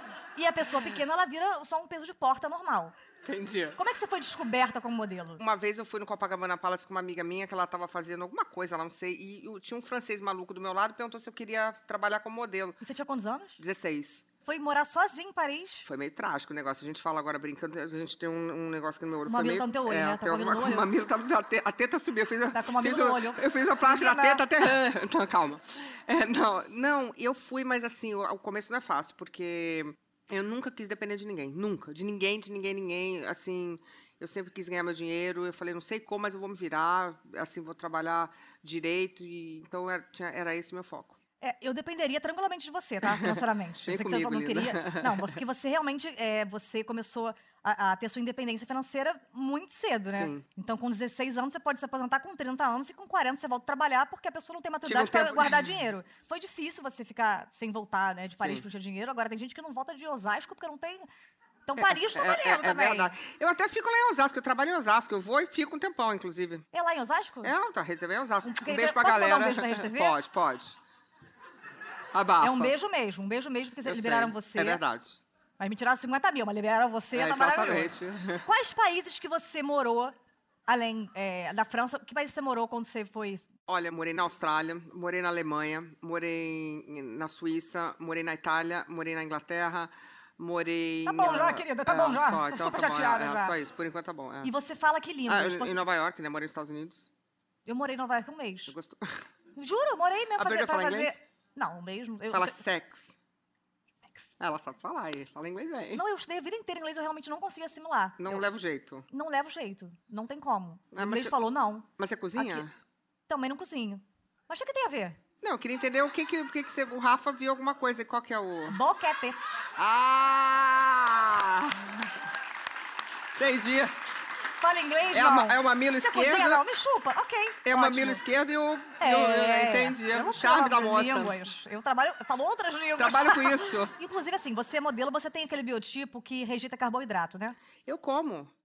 E a pessoa pequena, ela vira só um peso de porta normal. Entendi. Como é que você foi descoberta como modelo? Uma vez eu fui no Copacabana Palace com uma amiga minha que ela estava fazendo alguma coisa, ela não sei, e eu- tinha um francês maluco do meu lado perguntou se eu queria trabalhar como modelo. E você tinha quantos anos? 16. Foi morar sozinha em Paris? Foi meio trágico o negócio. A gente fala agora brincando, a gente tem um, um negócio aqui no meu olho. O foi mamilo meio- tá no teu olho, é, né? Tá com tem o mamilo alguma- no olho? o mamilo tá no- a te- A teta subiu. Eu fiz, a- Tá com o mamilo fiz o- no olho. Eu fiz a plástica da Menina. teta até... Então, calma. É, não, não, eu fui, mas assim, o, o começo não é fácil, porque eu nunca quis depender de ninguém. Nunca. De ninguém, de ninguém, ninguém. Assim... Eu sempre quis ganhar meu dinheiro. Eu falei, não sei como, mas eu vou me virar. Assim, vou trabalhar direito. E, então, era, tinha- era esse o meu foco. É, eu dependeria tranquilamente de você, tá? Financeiramente. Vem eu sei comigo, que você não linda. queria. Não, porque você realmente é, você começou a, a ter sua independência financeira muito cedo, né? Sim. Então, com 16 anos, você pode se aposentar com 30 anos e com 40 você volta a trabalhar porque a pessoa não tem maturidade para um tempo. guardar dinheiro. Foi difícil você ficar sem voltar, né? De Paris Sim. pro seu dinheiro. Agora tem gente que não volta de Osasco porque não tem. Então, É, Paris tá valendo também. verdade. Eu até fico lá em Osasco. Eu trabalho em Osasco. Eu vou e fico um tempão, inclusive. É lá em Osasco? É, não, tá, Rede TV é Osasco. Porque- Um beijo pra posso mandar galera. um beijo pra Rede TV? Pode, pode. Abafa. É um beijo mesmo, um beijo mesmo, porque Eu liberaram sei, você. É verdade. Aí me tiraram 50 mil, mas liberaram você, É, tá maravilhoso. exatamente. Quais países que você morou, além é, da França, que país você morou quando você foi... Olha, morei na Austrália, morei na Alemanha, morei em- na Suíça, morei na Itália, morei na Inglaterra, morei... Tá bom em- já, querida, tá é, bom já. só, Tô então super tá bom, chateada é, é, já. Só isso, por enquanto tá bom. é. E você fala que língua? Ah, eu- Tipo em assim, Nova York, né? Morei nos Estados Unidos. eu morei em Nova York um mês. Gostou? Juro, eu morei mesmo Aprendeu fazer, a falar pra fazer... inglês? Não, mesmo. Eu, Fala assim? sex. Ela sabe falar, e fala inglês bem. Não, eu estudei a vida inteira inglês, eu realmente não consegui assimilar. Não leva o jeito. Não levo jeito, não tem como. Ah, mas o inglês você- falou não, Mas você cozinha? Aqui. também não cozinho. Mas o que tem a ver? Não, eu queria entender o que que, o que que você, o Rafa viu alguma coisa e qual que é o... Boquete. Ah! Entendi. Fala inglês, É o não. ma- é o mamilo você esquerdo? Cozinha, não, me chupa. Ok, É o ótimo. mamilo esquerdo e o... e o- eu entendi. É, É eu o não charme falo da outras moça. Línguas. Eu trabalho, eu falo outras línguas. Trabalho com isso. Inclusive, assim, você é modelo, você tem aquele biotipo que rejeita carboidrato, né? Eu como.